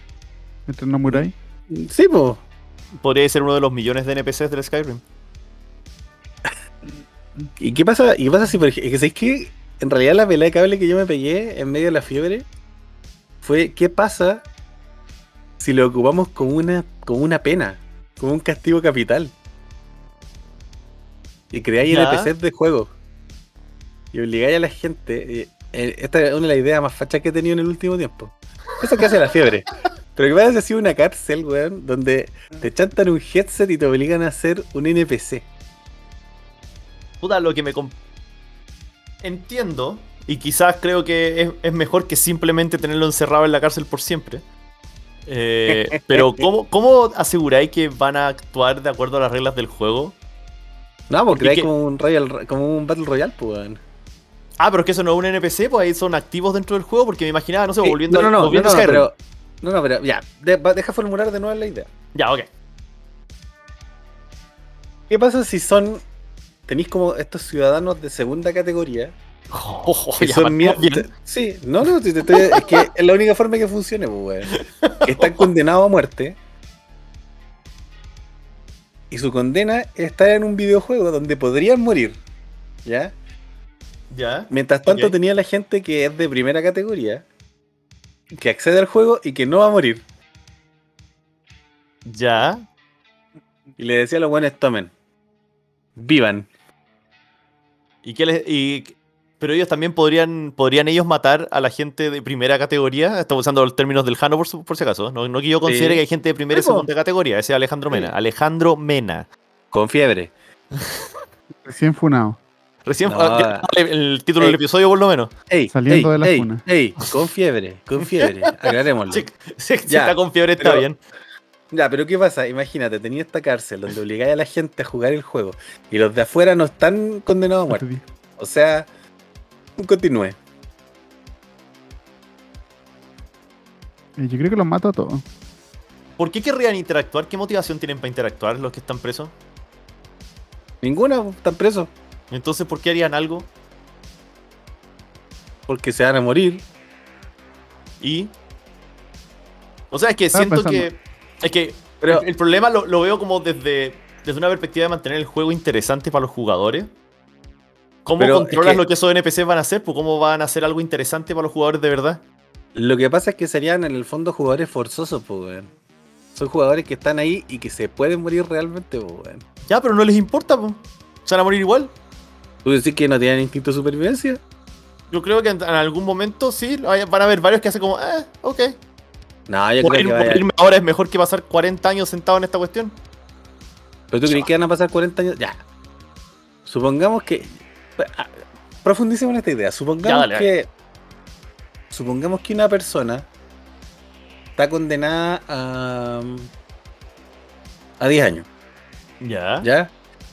Mientras no muráis. Sí, pues. Podría ser uno de los millones de NPCs del Skyrim. ¿Y qué pasa, y qué pasa si, por ejemplo, que, que en realidad la pelea de cable que yo me pegué en medio de la fiebre fue qué pasa si lo ocupamos como una, como una pena, como un castigo capital? Y creáis Ya. NPCs de juego. Y obligáis a la gente. eh, eh, Esta es una de las ideas más fachas que he tenido en el último tiempo. Eso que hace la fiebre. Pero que pasa si sido una cárcel, weón, donde te chantan un headset y te obligan a hacer un NPC. Puta, lo que me... com- Entiendo, y quizás creo que es, es mejor que simplemente tenerlo encerrado en la cárcel por siempre. Eh, pero ¿cómo, ¿cómo aseguráis que van a actuar de acuerdo a las reglas del juego? No, porque Porque hay que- como un Royal, como un Battle Royale, pues. weón. Ah, pero es que eso no es un NPC, pues ahí son activos dentro del juego, porque me imaginaba, no sé, volviendo, Eh, no, al- no, no, no, volviendo no, a Skyrim. pero, no, no, pero ya, de- va- deja formular de nuevo la idea. Ya, ok. ¿Qué pasa si son, tenéis como estos ciudadanos de segunda categoría Ojo, Que ya son partió mier- bien. Sí, no, no, si te estoy- es que es la única forma que funcione, pues, weón. Que Están condenados a muerte. Y su condena es estar en un videojuego donde podrían morir. ¿Ya? Ya. Mientras tanto Ok. tenía la gente que es de primera categoría, que accede al juego y que no va a morir. Ya. Y le decía a los buenos, tomen. Vivan. ¿Y qué les- y- pero ellos también podrían, podrían ellos matar a la gente de primera categoría. Estamos usando los términos del Jano por, su- por si acaso. No, no que yo considere Sí. que hay gente de primera y Sí, po. segunda categoría. Ese es Alejandro Mena. Sí. Alejandro Mena. Con fiebre. Recién funado. Recién No. Eh, ah, ya sale el título del Ey. episodio, por lo menos. Ey, Saliendo ey, de la ey, cuna. ey, con fiebre, con fiebre. Aclarémoslo. Sí, sí, sí, Ya, está con fiebre, está pero- bien. Ya, pero ¿qué pasa? Imagínate, tenía esta cárcel donde obligaba a la gente a jugar el juego y los de afuera no están condenados a muerte. O sea, continúe. Eh, Yo creo que los mato a todos. ¿Por qué querrían interactuar? ¿Qué motivación tienen para interactuar los que están presos? Ninguna están presos Entonces, ¿por qué harían algo? porque se van a morir. Y. O sea, es que Estaba siento que. pensando. Es que. Pero- el, el problema lo, lo veo como desde, desde una perspectiva de mantener el juego interesante para los jugadores. ¿Cómo Pero es controlas que- lo que esos NPCs van a hacer? Pues, ¿Cómo van a hacer algo interesante para los jugadores de verdad? Lo que pasa es que serían en el fondo jugadores forzosos, pues, weón. Son jugadores que están ahí y que se pueden morir realmente, pues, weón. Ya, pero no les importa, po. Se van a morir igual. ¿Tú decís que no tienen instinto de supervivencia? Yo creo que en, en algún momento sí, hay- van a haber varios que hacen como, eh, ok. No, yo Morir- creo que vaya- morirme ahora es mejor que pasar 40 años sentado en esta cuestión. ¿Pero tú crees que van a pasar 40 años? Ya. Supongamos que. ah, Profundicemos en esta idea. Supongamos Ya, dale, que. Supongamos que una persona está condenada a. a 10 años, Ya. ¿ya?